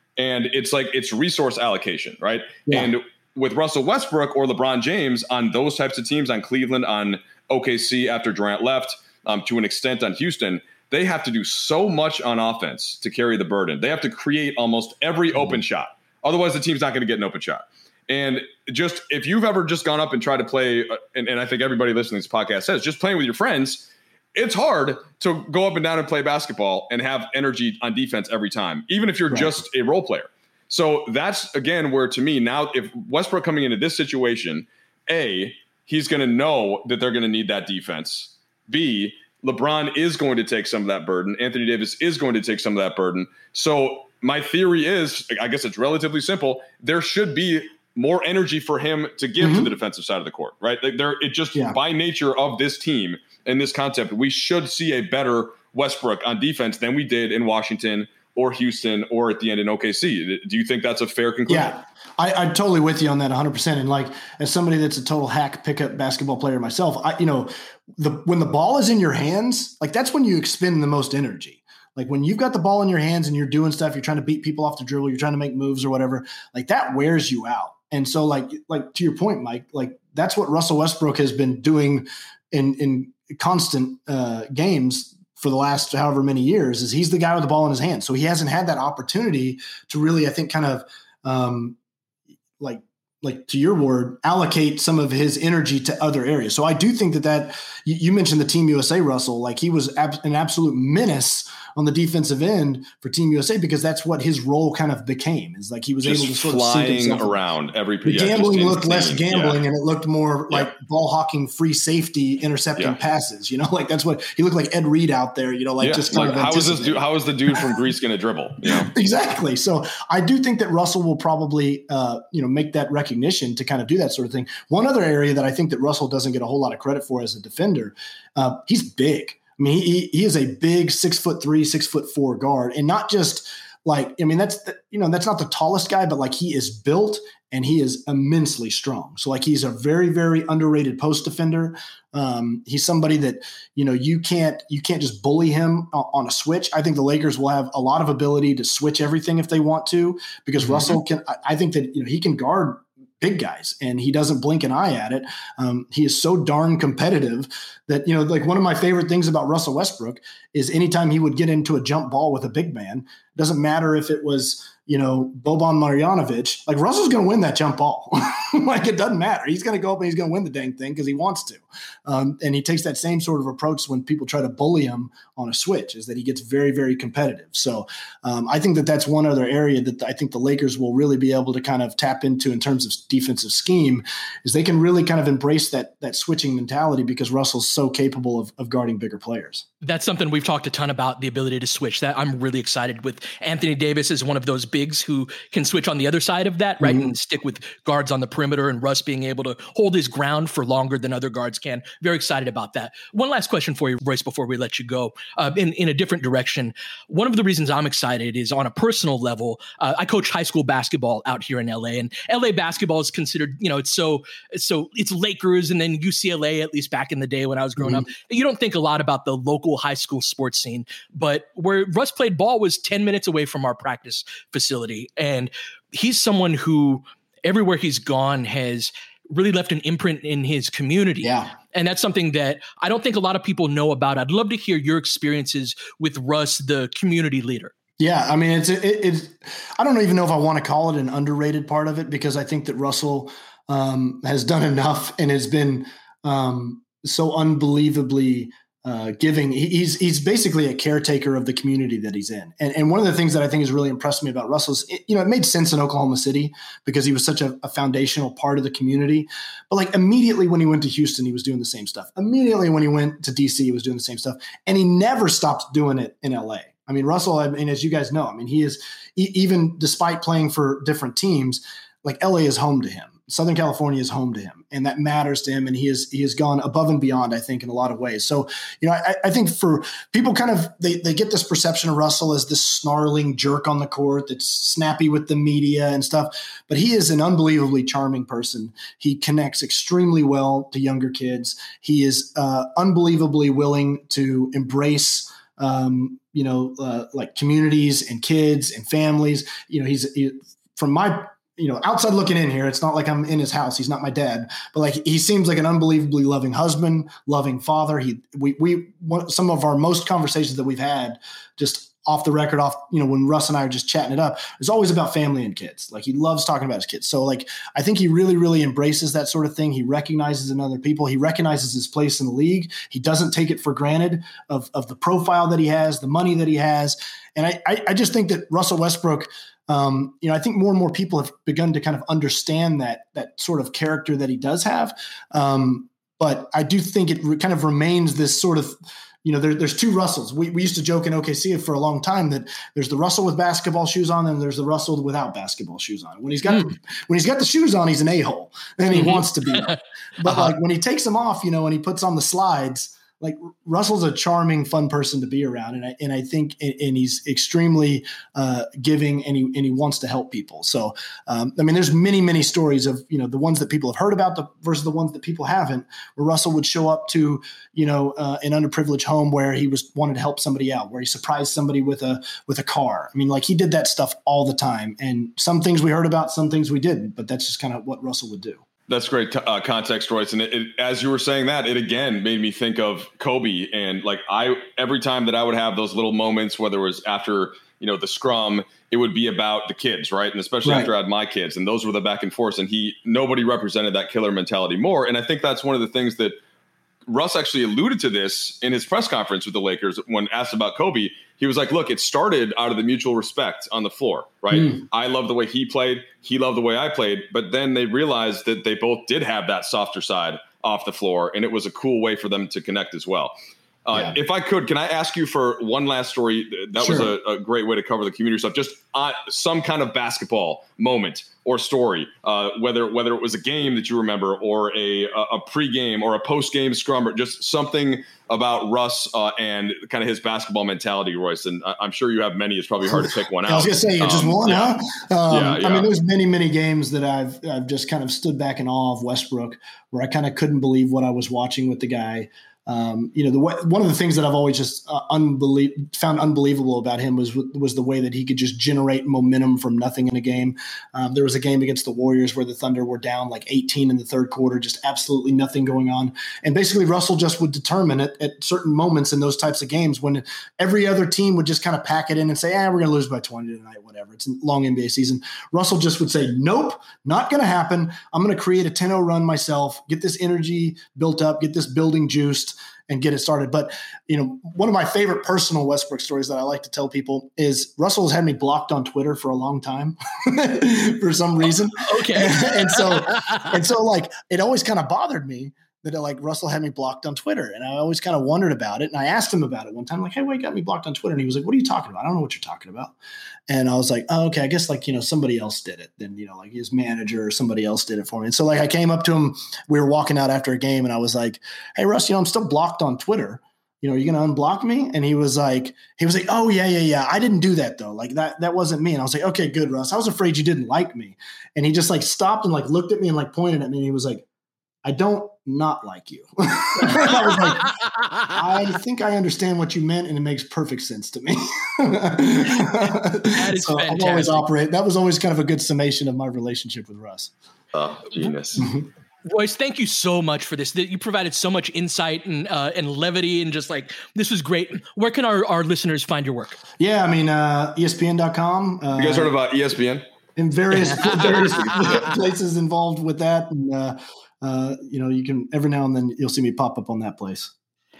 and it's like it's resource allocation, right? Yeah. And with Russell Westbrook or LeBron James on those types of teams, on Cleveland, on OKC after Durant left, um, to an extent on Houston, they have to do so much on offense to carry the burden. They have to create almost every mm-hmm. open shot. Otherwise, the team's not going to get an open shot. And just if you've ever just gone up and tried to play, uh, and, and I think everybody listening to this podcast says, just playing with your friends it's hard to go up and down and play basketball and have energy on defense every time, even if you're right. just a role player. So that's again where to me now, if Westbrook coming into this situation, A, he's going to know that they're going to need that defense. B, LeBron is going to take some of that burden. Anthony Davis is going to take some of that burden. So my theory is, I guess it's relatively simple. There should be more energy for him to give mm-hmm. to the defensive side of the court, right? Like there, it just yeah. by nature of this team, in this concept, we should see a better Westbrook on defense than we did in Washington or Houston or at the end in OKC. Do you think that's a fair conclusion? Yeah, I, I'm totally with you on that 100%. And like, as somebody that's a total hack pickup basketball player myself, I, you know, the when the ball is in your hands, like that's when you expend the most energy. Like when you've got the ball in your hands and you're doing stuff, you're trying to beat people off the dribble, you're trying to make moves or whatever, like that wears you out. And so, like, like to your point, Mike, like that's what Russell Westbrook has been doing in in constant uh, games for the last however many years is he's the guy with the ball in his hand. So he hasn't had that opportunity to really, I think, kind of um, like like to your word, allocate some of his energy to other areas. So I do think that that you, you mentioned the Team USA Russell, like he was ab- an absolute menace on the defensive end for Team USA because that's what his role kind of became. Is like he was just able to sort flying of around every. The yeah, gambling looked less gambling, yeah. and it looked more yeah. like ball hawking, free safety, intercepting passes. You know, like that's what he looked like Ed Reed out there. You know, like just like, how is this dude? How is the dude from Greece going to dribble? You know? exactly. So I do think that Russell will probably uh, you know make that recognition to kind of do that sort of thing. One other area that I think that Russell doesn't get a whole lot of credit for as a defender, uh, he's big. I mean, he, he is a big six foot three, six foot four guard, and not just like I mean that's the, you know that's not the tallest guy, but like he is built and he is immensely strong. So like he's a very very underrated post defender. Um, he's somebody that you know you can't you can't just bully him on a switch. I think the Lakers will have a lot of ability to switch everything if they want to because mm-hmm. Russell can. I think that you know he can guard big guys and he doesn't blink an eye at it. Um, he is so darn competitive that, you know, like one of my favorite things about Russell Westbrook is anytime he would get into a jump ball with a big man, doesn't matter if it was, you know, Boban Marjanovic, like Russell's going to win that jump ball. like it doesn't matter. He's going to go up and he's going to win the dang thing because he wants to. Um, and he takes that same sort of approach when people try to bully him on a switch, is that he gets very, very competitive. So um, I think that that's one other area that I think the Lakers will really be able to kind of tap into in terms of defensive scheme, is they can really kind of embrace that that switching mentality because Russell's so capable of, of guarding bigger players. That's something we've talked a ton about the ability to switch. That I'm really excited with. Anthony Davis is one of those bigs who can switch on the other side of that, right, mm-hmm. and stick with guards on the perimeter, and Russ being able to hold his ground for longer than other guards can. Very excited about that. One last question for you, Royce, before we let you go. Uh, in in a different direction, one of the reasons I'm excited is on a personal level. Uh, I coach high school basketball out here in LA, and LA basketball is considered, you know, it's so it's so it's Lakers and then UCLA. At least back in the day when I was growing mm-hmm. up, you don't think a lot about the local high school sports scene, but where Russ played ball was 10 minutes away from our practice facility. And he's someone who everywhere he's gone has really left an imprint in his community. Yeah. And that's something that I don't think a lot of people know about. I'd love to hear your experiences with Russ, the community leader. Yeah, I mean, it's it, it's. I don't even know if I want to call it an underrated part of it because I think that Russell um, has done enough and has been um, so unbelievably uh, giving. He's he's basically a caretaker of the community that he's in. And and one of the things that I think has really impressed me about Russell's, you know, it made sense in Oklahoma City because he was such a, a, foundational part of the community. But like immediately when he went to Houston, he was doing the same stuff. Immediately when he went to DC, he was doing the same stuff, and he never stopped doing it in LA. I mean, Russell. I mean, as you guys know, I mean, he is even despite playing for different teams, like LA is home to him Southern California is home to him, and that matters to him. And he has he has gone above and beyond, I think, in a lot of ways. So, you know, I, I, think for people, kind of they they get this perception of Russell as this snarling jerk on the court that's snappy with the media and stuff. But he is an unbelievably charming person. He connects extremely well to younger kids. He is uh, unbelievably willing to embrace. Um, you know, uh, like communities and kids and families. You know, he's he, from my you know, outside looking in here, it's not like I'm in his house. He's not my dad, but like he seems like an unbelievably loving husband, loving father. He, we, we, some of our most conversations that we've had just off the record, off, you know, when Russ and I are just chatting it up, it's always about family and kids. Like he loves talking about his kids. So like, I think he really, really embraces that sort of thing. He recognizes in other people. He recognizes his place in the league. He doesn't take it for granted of, of the profile that he has, the money that he has. And I, I, I just think that Russell Westbrook, um, you know, I think more and more people have begun to kind of understand that that sort of character that he does have. Um, but I do think it re- kind of remains this sort of, you know, there, there's two Russells. We, we used to joke in OKC for a long time that there's the Russell with basketball shoes on, and there's the Russell without basketball shoes on. When he's got mm. when he's got the shoes on, he's an a hole, and he mm-hmm. wants to be. but uh-huh. like when he takes them off, you know, and he puts on the slides like Russell's a charming, fun person to be around, and I and I think and he's extremely uh, giving, and he and he wants to help people. So, um, I mean, there's many many stories of you know the ones that people have heard about the versus the ones that people haven't. Where Russell would show up to you know uh, an underprivileged home where he was wanted to help somebody out, where he surprised somebody with a with a car. I mean, like he did that stuff all the time, and some things we heard about, some things we didn't, but that's just kind of what Russell would do. That's great uh, context, Royce. And it, it, as you were saying that, it again made me think of Kobe. And like I, every time that I would have those little moments, whether it was after you know the scrum, it would be about the kids, right? And especially right. after I had my kids, and those were the back and forth. And he, nobody represented that killer mentality more. And I think that's one of the things that Russ actually alluded to this in his press conference with the Lakers when asked about Kobe he was like, look, it started out of the mutual respect on the floor, right? Mm. I love the way he played. He loved the way I played. But then they realized that they both did have that softer side off the floor. And it was a cool way for them to connect as well. Uh, yeah. If I could, can I ask you for one last story? That sure. was a, a, great way to cover the community stuff. Just uh, some kind of basketball moment or story, uh, whether whether it was a game that you remember, or a a pregame or a postgame scrum, or just something about Russ uh, and kind of his basketball mentality, Royce. And I, am sure you have many. It's probably hard to pick one out. I was gonna say um, just one, yeah. huh? Um, yeah, yeah. I mean, there's many many games that I've I've just kind of stood back in awe of Westbrook, where I kind of couldn't believe what I was watching with the guy. Um, you know, the way, one of the things that I've always just uh, unbelie- found unbelievable about him was was the way that he could just generate momentum from nothing in a game. Um, there was a game against the Warriors where the Thunder were down like 18 in the third quarter, just absolutely nothing going on, and basically Russell just would determine at, at certain moments in those types of games when every other team would just kind of pack it in and say, "Ah, we're going to lose by 20 tonight, whatever." It's a long NBA season. Russell just would say, "Nope, not going to happen. I'm going to create a 10-0 run myself, get this energy built up, get this building juiced." And get it started. But you know, one of my favorite personal Westbrook stories that I like to tell people is Russell's had me blocked on Twitter for a long time for some reason. Okay, and so and so like it always kind of bothered me that uh, like Russell had me blocked on Twitter, and I always kind of wondered about it. And I asked him about it one time, like, "Hey, why you got me blocked on Twitter?" And he was like, "What are you talking about? I don't know what you're talking about." And I was like, "Oh, okay. I guess like you know somebody else did it. Then you know like his manager or somebody else did it for me." And so like I came up to him. We were walking out after a game, and I was like, "Hey, Russ, you know I'm still blocked on Twitter." You know, are you going to unblock me? And he was like, he was like, oh yeah, yeah, yeah. I didn't do that though. Like that, that wasn't me. And I was like, okay, good, Russ. I was afraid you didn't like me. And he just like stopped and like looked at me and like pointed at me. And he was like, I don't not like you. I was like, I think I understand what you meant, and it makes perfect sense to me. that is so fantastic. I'm always operate. That was always kind of a good summation of my relationship with Russ. Oh, genius. Royce, thank you so much for this. You provided so much insight and uh, and levity, and just like this was great. Where can our, our listeners find your work? Yeah, I mean, uh, ESPN.com. Uh, You guys heard about ESPN? in various, various places involved with that, and uh, uh, you know, you can every now and then you'll see me pop up on that place.